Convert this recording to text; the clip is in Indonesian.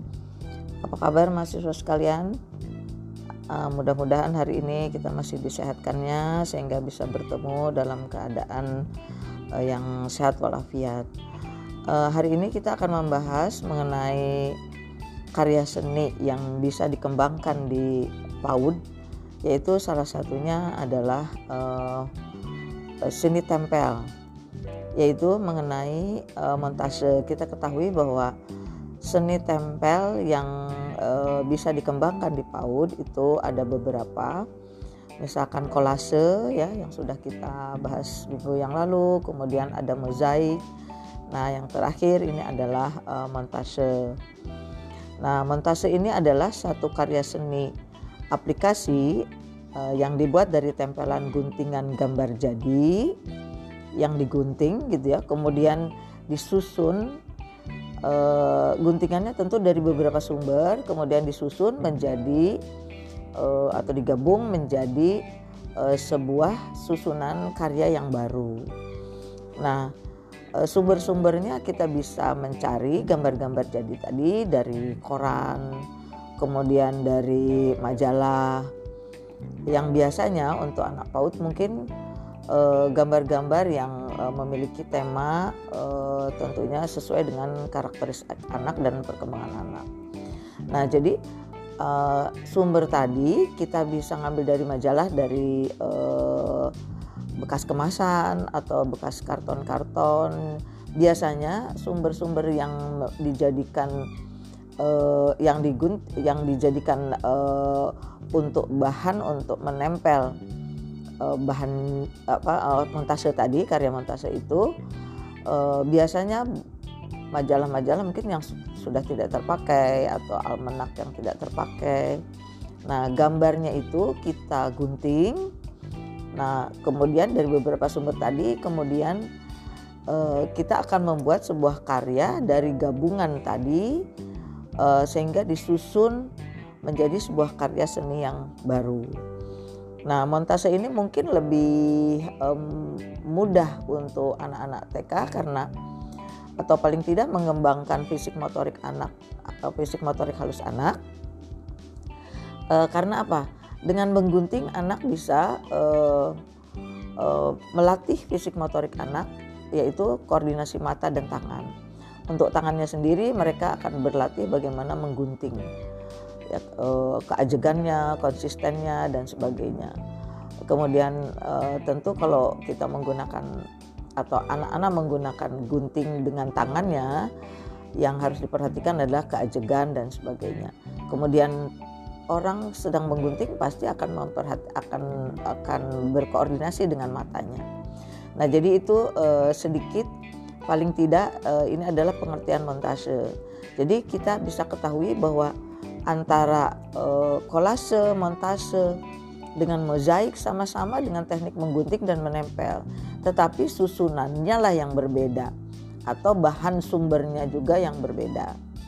Apa kabar mahasiswa sekalian? Uh, mudah-mudahan hari ini kita masih disehatkannya sehingga bisa bertemu dalam keadaan uh, yang sehat walafiat. Uh, hari ini kita akan membahas mengenai karya seni yang bisa dikembangkan di PAUD, yaitu salah satunya adalah uh, seni tempel yaitu mengenai uh, montase. Kita ketahui bahwa seni tempel yang uh, bisa dikembangkan di PAUD itu ada beberapa. Misalkan kolase ya yang sudah kita bahas minggu yang lalu, kemudian ada mozaik. Nah, yang terakhir ini adalah uh, montase. Nah, montase ini adalah satu karya seni aplikasi yang dibuat dari tempelan guntingan gambar jadi yang digunting gitu ya kemudian disusun e, guntingannya tentu dari beberapa sumber kemudian disusun menjadi e, atau digabung menjadi e, sebuah susunan karya yang baru. Nah sumber-sumbernya kita bisa mencari gambar-gambar jadi tadi dari koran kemudian dari majalah. Yang biasanya untuk anak PAUD mungkin gambar-gambar uh, yang uh, memiliki tema uh, tentunya sesuai dengan karakteristik anak dan perkembangan anak. Nah, jadi uh, sumber tadi kita bisa ngambil dari majalah dari uh, bekas kemasan atau bekas karton-karton. Biasanya sumber-sumber yang dijadikan uh, yang digunt yang dijadikan uh, untuk bahan untuk menempel uh, bahan apa uh, montase tadi karya montase itu uh, biasanya majalah-majalah mungkin yang sudah tidak terpakai atau almanak yang tidak terpakai. Nah, gambarnya itu kita gunting. Nah, kemudian dari beberapa sumber tadi kemudian uh, kita akan membuat sebuah karya dari gabungan tadi uh, sehingga disusun menjadi sebuah karya seni yang baru. Nah, montase ini mungkin lebih um, mudah untuk anak-anak TK karena atau paling tidak mengembangkan fisik motorik anak atau fisik motorik halus anak. E, karena apa? Dengan menggunting anak bisa e, e, melatih fisik motorik anak yaitu koordinasi mata dan tangan. Untuk tangannya sendiri mereka akan berlatih bagaimana menggunting ya, keajegannya, konsistennya dan sebagainya. Kemudian uh, tentu kalau kita menggunakan atau anak-anak menggunakan gunting dengan tangannya yang harus diperhatikan adalah keajegan dan sebagainya. Kemudian orang sedang menggunting pasti akan memperhati akan akan berkoordinasi dengan matanya. Nah, jadi itu uh, sedikit paling tidak uh, ini adalah pengertian montase. Jadi kita bisa ketahui bahwa antara uh, kolase, montase dengan mozaik sama-sama dengan teknik menggunting dan menempel. Tetapi susunannya lah yang berbeda atau bahan sumbernya juga yang berbeda.